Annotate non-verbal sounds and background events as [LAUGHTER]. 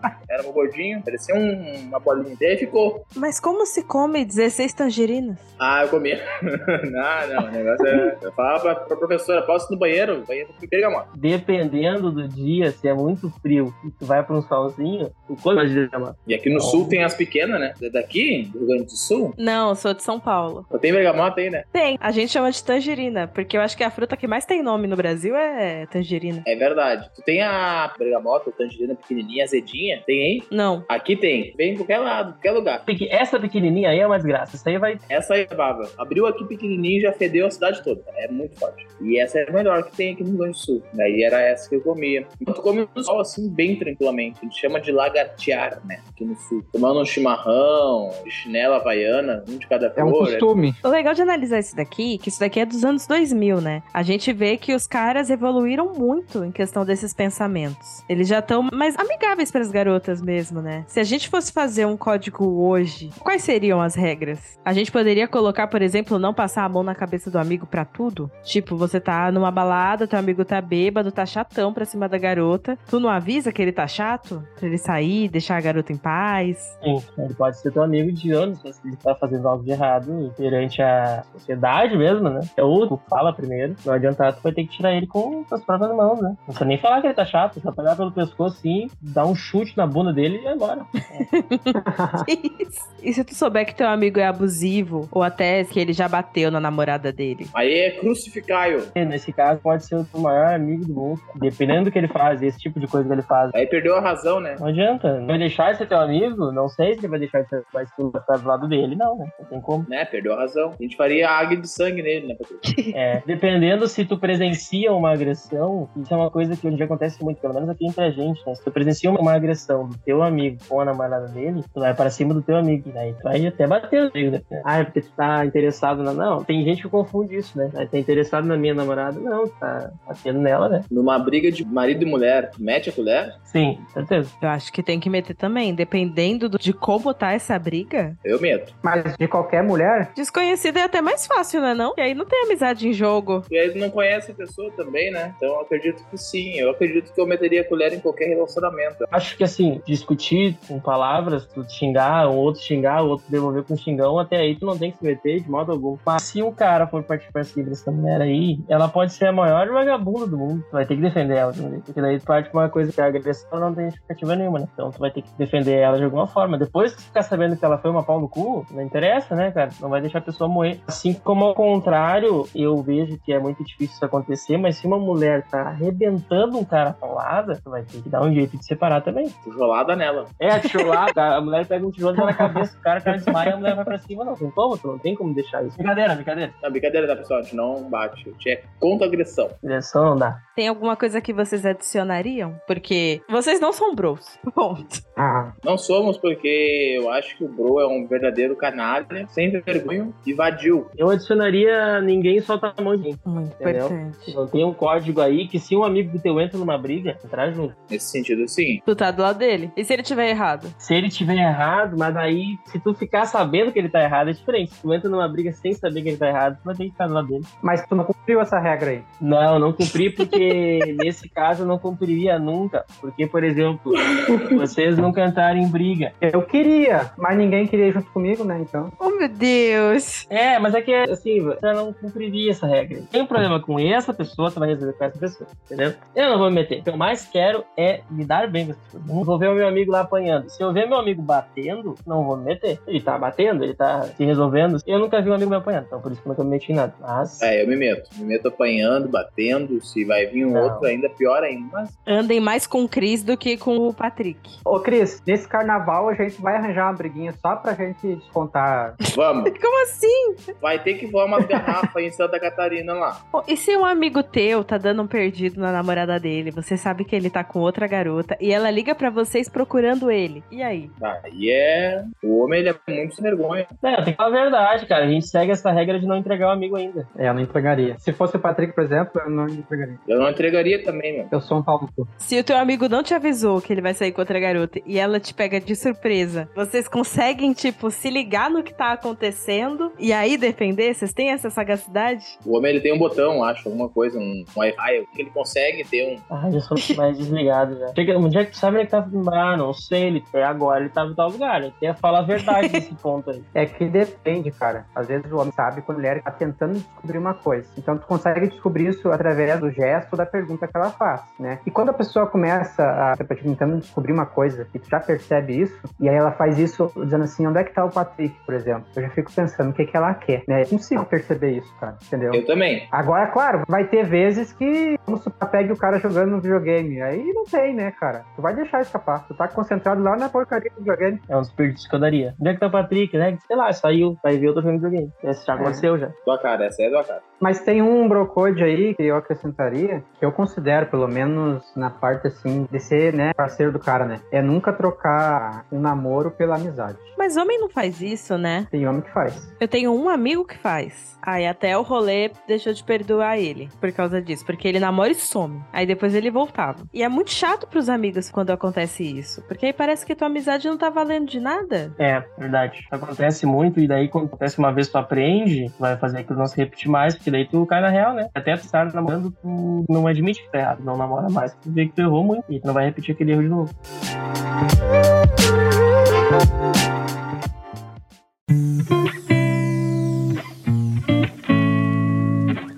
Era um gordinho, parecia um- uma bolinha. E aí ficou. Mas como se come 16 tangerinas? Ah, eu comi. [LAUGHS] não, não, o negócio é. Eu falava pra, pra professora, posso ir no banheiro? Banheiro com bergamota. Dependendo do dia, se é muito frio e tu vai pra um solzinho, tu come mais bergamota. E aqui no sul tem as pequenas, né? Daqui, do Rio Grande do Sul, Não, sou de São Paulo. só tem bergamota aí, né? Tem. A gente chama de tangerina, porque eu acho que a fruta que mais tem nome no Brasil é tangerina. É verdade. Tu tem a bergamota, a tangerina pequenininha, azedinha. Tem aí? Não. Aqui tem. Vem em qualquer lado, qualquer lugar. Pequ- Essa pequenininha aí é uma desgraça. Isso aí vai. Essa aí é baba. Abriu aqui pequenininho e já fedeu a cidade toda. É muito forte. E essa é a melhor que tem aqui no Rio Grande do Sul. Daí era essa que eu comia. Então, tu come no sol assim, bem tranquilamente. A gente chama de lagartear, né? Aqui no Sul. Tomando um chimarrão, de chinela havaiana, um de cada cor. É um é costume. O legal de analisar isso daqui, que isso daqui é dos anos 2000, né? A gente vê que os caras evoluíram muito em questão desses pensamentos. Eles já estão mais amigáveis para as garotas mesmo, né? Se a gente fosse fazer um código hoje, quais seriam as regras? A gente poderia colocar, por exemplo, não passar a mão na cabeça do amigo pra tudo? Tipo, você tá numa balada, teu amigo tá bêbado, tá chatão pra cima da garota. Tu não avisa que ele tá chato? Pra ele sair, deixar a garota em paz? Sim, ele pode ser teu amigo de anos, mas se ele tá fazendo algo de errado perante a sociedade mesmo, né? É outro, fala primeiro. Não adiantar, tu vai ter que tirar ele com as próprias mãos, né? Não precisa nem falar que ele tá chato, só pegar pelo pescoço assim, dar um chute na bunda dele e vai embora. Isso. E se tu souber que teu amigo é abusivo, ou até que ele já bateu na namorada dele? Aí é crucificaio. E nesse caso, pode ser o teu maior amigo do mundo. Dependendo do que ele faz, esse tipo de coisa que ele faz. Aí perdeu a razão, né? Não adianta. Vai deixar de ser teu amigo? Não sei se ele vai deixar de ser mas tu vai estar do lado dele, não, né? Não tem como. Né? Perdeu a razão. A gente faria a águia de sangue nele, né, Patrícia? É, dependendo se tu presencia uma agressão, isso é uma coisa que hoje em dia acontece muito, pelo menos aqui entre a gente, né? Se tu presencia uma agressão do teu amigo com a namorada dele, tu vai pra cima do teu amigo, né? E tu vai até bater no amigo, né? Ah, é porque tu tá interessado na. Não, tem gente que confunde isso, né? Ah, Tá interessado na minha namorada? Não, tá batendo nela, né? Numa briga de marido e mulher, tu mete a colher? Sim, certeza. Eu acho que tem que meter também, dependendo do- de como tá essa briga. Eu meto. Mas de qualquer mulher, Desconhecido é até mais fácil, né não? E aí não tem amizade em jogo. E aí tu não conhece a pessoa também, né? Então eu acredito que sim. Eu acredito que eu meteria a colher em qualquer relacionamento. Acho que assim, discutir com palavras, tu xingar, o outro xingar, o outro devolver com um xingão, até aí tu não tem que se meter de modo algum. Mas se um cara for partir pra cima dessa mulher aí, ela pode ser a maior vagabunda do mundo. Tu vai ter que defender ela, de um jeito, porque daí tu parte pra uma coisa que a agressão não tem justificativa nenhuma, né? Então tu vai ter que defender ela de alguma forma. Depois que tu ficar sabendo que ela foi uma pau no cu, não interessa, né, cara? Não vai deixar a pessoa morrer. Assim como ao contrário, eu vejo que é muito difícil isso acontecer, mas se uma mulher tá arrebentando um cara paulada, tu vai ter que dar um jeito de separar também. Tijolada nela. É, a [LAUGHS] tijolada, a mulher pega um tijolo na cabeça, o cara, o cara desmaia, a mulher vai pra cima, não tem como, tu não tem como deixar isso. Brincadeira, brincadeira. Não, brincadeira, tá, pessoal? A gente não bate. A gente é contra agressão. Direção não dá. Tem alguma coisa que vocês adicionariam? Porque vocês não são bros. Ponto. ah, Não somos porque eu acho que o Bro é um verdadeiro canalha, sem vergonha e vadio. Eu adicionaria ninguém solta a mão de ninguém. Muito Entendeu? importante. Não tem um código aí que se um amigo teu entra numa briga, entrar junto. Nesse sentido, sim. Tu tá do lado dele. ele. E se ele tiver errado? Se ele tiver errado, mas daí, se tu ficar sabendo que ele tá errado, é diferente. Tu entra numa briga sem saber que ele tá errado, tu vai ter que ficar do lado dele. Mas tu não cumpriu essa regra aí. Não, não cumpri porque nesse caso eu não cumpriria nunca. Porque, por exemplo, vocês nunca entraram em briga. Eu queria, mas ninguém queria ir junto comigo, né? Então. Oh, meu Deus. É, mas é que assim, eu não cumpriria essa regra. Tem um problema com essa pessoa, tu vai resolver com essa pessoa, entendeu? Eu não vou me meter. O que eu mais quero é me dar bem com as pessoas. Não vou ver o meu amigo lá apanhando. Se eu ver meu amigo batendo, não vou me meter. Ele tá batendo, ele tá se resolvendo. Eu nunca vi um amigo me apanhando, então por isso que eu nunca me meti em nada. Mas. É, eu me meto. Me meto apanhando, batendo. Se vai vir um Não. outro, ainda pior ainda. Mas Andem mais com o Cris do que com o Patrick. Ô, Cris, nesse carnaval a gente vai arranjar uma briguinha só pra gente descontar. vamos. Como assim? Vai ter que voar umas garrafas em Santa Catarina lá. Pô, E se um amigo teu tá dando um perdido na namorada dele, você sabe que ele tá com outra garota e ela liga pra vocês procurando ele. E aí? Aí é. O homem, ele é muito sem vergonha. É, tem que falar a verdade, cara. A gente segue essa regra de não entregar o amigo ainda. É, eu não entregaria. Se fosse o Patrick, por exemplo, eu não entregaria. Eu não entregaria também, mano. Eu sou um pau no cu. Se o teu amigo não te avisou que ele vai sair com outra garota e ela te pega de surpresa, vocês conseguem, tipo, se ligar no que tá acontecendo e aí defender? Vocês têm essa sagacidade? O homem, ele tem um botão, acho, alguma coisa, um, um wi que ele consegue ter um. Ah, já sou mais desligado já. Chega, onde é que tu sabe onde é que tá filmando? Ah, não sei, ele é agora, ele tava em tal lugar. Ele tem que falar a verdade nesse ponto aí. É que depende, cara. Às vezes o homem sabe quando a mulher tá tentando descobrir uma coisa. Então tu consegue descobrir isso através do gesto ou da pergunta que ela faz, né? E quando a pessoa começa a tá tentando descobrir uma coisa e tu já percebe isso, e aí ela faz isso dizendo assim, onde é que tá o Patrick, por exemplo? Eu já fico pensando o que que ela quer, né? Eu consigo perceber isso, cara, entendeu? Eu também. Agora, claro, vai ter vezes que vamos supor, pegue o cara jogando no videogame. Aí não tem, né, cara? Tu vai deixar escapar. Tu tá concentrado lá na porcaria do videogame. É um dos perdidos que eu daria. Onde é que tá o Patrick, né? Sei lá, saiu, vai ver outro filme do game. Esse já aconteceu já. Tua cara, essa é tua cara. Mas tem um brocode aí que eu acrescentaria, que eu considero, pelo menos na parte assim, de ser, né, parceiro do cara, né? É nunca trocar um namoro pela amizade. Mas homem não faz isso, né? Tem homem que faz. Eu tenho um amigo que faz. Aí até o rolê deixou de perdoar ele por causa disso, porque ele namora e some. Aí depois ele voltava. E é muito chato pros amigos quando acontece isso, porque aí parece que tua amizade não tá valendo de nada. É, verdade. Acontece muito, e daí quando acontece uma vez tu aprende, tu vai fazer aquilo não se repetir mais, porque daí tu cai na real, né? Até tu estar namorando, tu não admite que tá errado, não namora mais, tu vê que tu errou muito, e tu não vai repetir aquele erro de novo.